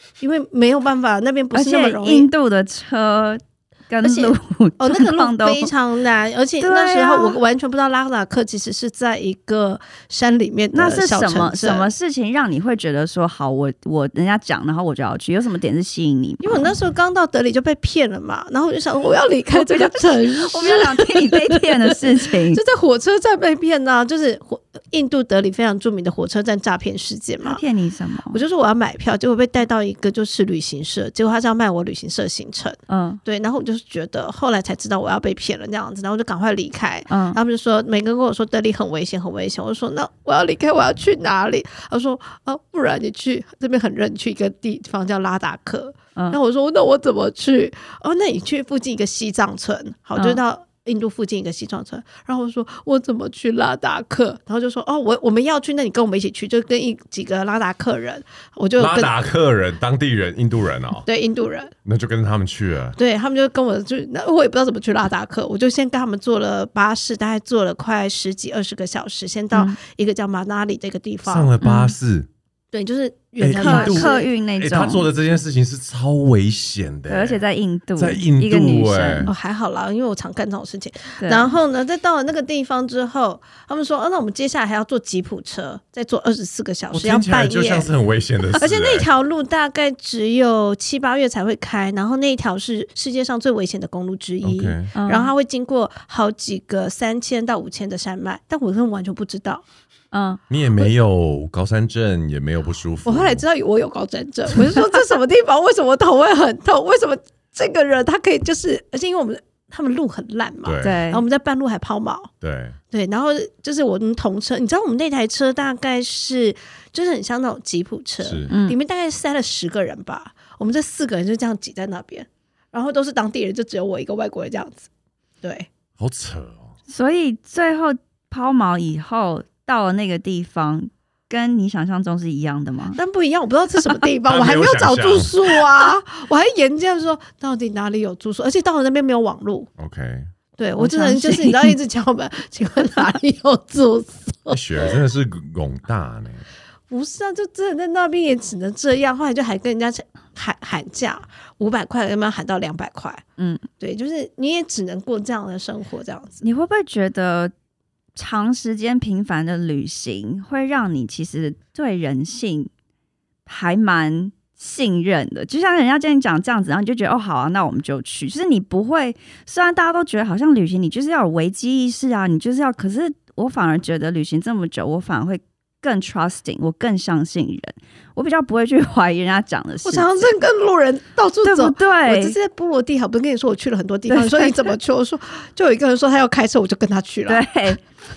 因为没有办法，那边不而是那么且容易印。度的车跟而且路哦，那个状况路都非常难，而且对那时候啊我完全不知道拉达克其实是在一个山里面的 那是小什城么镇什么？事情让你会觉得说好，我我人家讲，然后我就要去？有什么点是吸引你吗？因为我那时候刚到德里就被骗了嘛，然后我就想我要离开这个城市，我没有想听你被骗的事 情就，在火车站被骗呐、就是火印度德里非常著名的火车站诈骗事件他嘛。骗你什么？我就说我要买票，结果被带到一个就是旅行社，结果他是要卖我旅行社行程，嗯对，然后我就是觉得后来才知道我要被骗了那样子，然后我就赶快离开，嗯，他们就说每个人跟我说德里很危险，很危险。我就说那我要离开，我要去哪里？他说啊，不然你去这边很热，你去一个地方叫拉达克。嗯那我说那我怎么去？哦，那你去附近一个西藏村，好，嗯就到。印度附近一个西藏村，然后我说我怎么去拉达克？然后就说哦，我我们要去，那你跟我们一起去，就跟一几个拉达克人，我就拉跟达克人、当地人、印度人哦，对印度人，那就跟着他们去了。对他们就跟我就那我也不知道怎么去拉达克，我就先跟他们坐了巴士，大概坐了快十几二十个小时，先到嗯一个叫马纳里的一个地上方。了巴士，对，就是远程巴哎客印度士。嗯客运嗯那哎、种，他做的这件事情是超危险的、对，而且在印度，在印一个女度哎生哦，，还好啦，因为我常干这种事情。啊对然后呢，在到了那个地方之后，他们说，哦，那我们接下来还要坐吉普车，再坐二十四个小我时，要听起来半就像夜。是很危险 的事、而且那哎条路大概只有七八月才会开，然后那一条是世界上最危险的公路之一。 OK，嗯然后它会经过好几个三千到五千的山脉，但我真的完全不知道。嗯，你也没有高山症，也没有不舒服。我后来知道我有高山症，我就说这什么地方？为什么头会很痛？为什么这个人他可以就是？而且因为我们他们路很烂嘛，对对然后我，们在半路还抛锚。对，对，然后就是我们同车，你知道我们那台车大概是就是很像那种吉普车，是里嗯，面大概塞了十个人吧，我们这四个人就这样挤在那边，然后都是当地人，就只有我一个外国人这样子。对，好扯哦。所以最后抛锚以后到了那个地方，跟你想象中是一样的吗？但不一样，我不知道是什么地方，我他还没有没有找想象住宿啊，我还研究说到底哪里有住宿，而且到了那边没有网络。 OK，哎对我我只能相就是信你知道一直敲门，请问哪里有住宿？那雪儿真的是拱大呢。不是啊，就真的在那边也只能这样。后来就还跟人家喊喊价，五百块要不要喊到两百块？嗯，对，就是你也只能过这样的生活，这样子。你会不会觉得长时间频繁的旅行会让你其实对人性还蛮信任的，就像人家跟你讲这样子，然后你就觉得哦好啊，那我们就去。就是你不会，虽然大家都觉得好像旅行你就是要有危机意识啊，你就是要，可是我反而觉得旅行这么久，我反而会更 trusting，我更相信人，我比较不会去怀疑人家讲的 事我情常，常正跟路人到处对走不，我这对次？在波罗的海，我不是跟你说我去了很多地方，对你说你怎么去？我说就有一个人说他要开车，我就跟他去了。对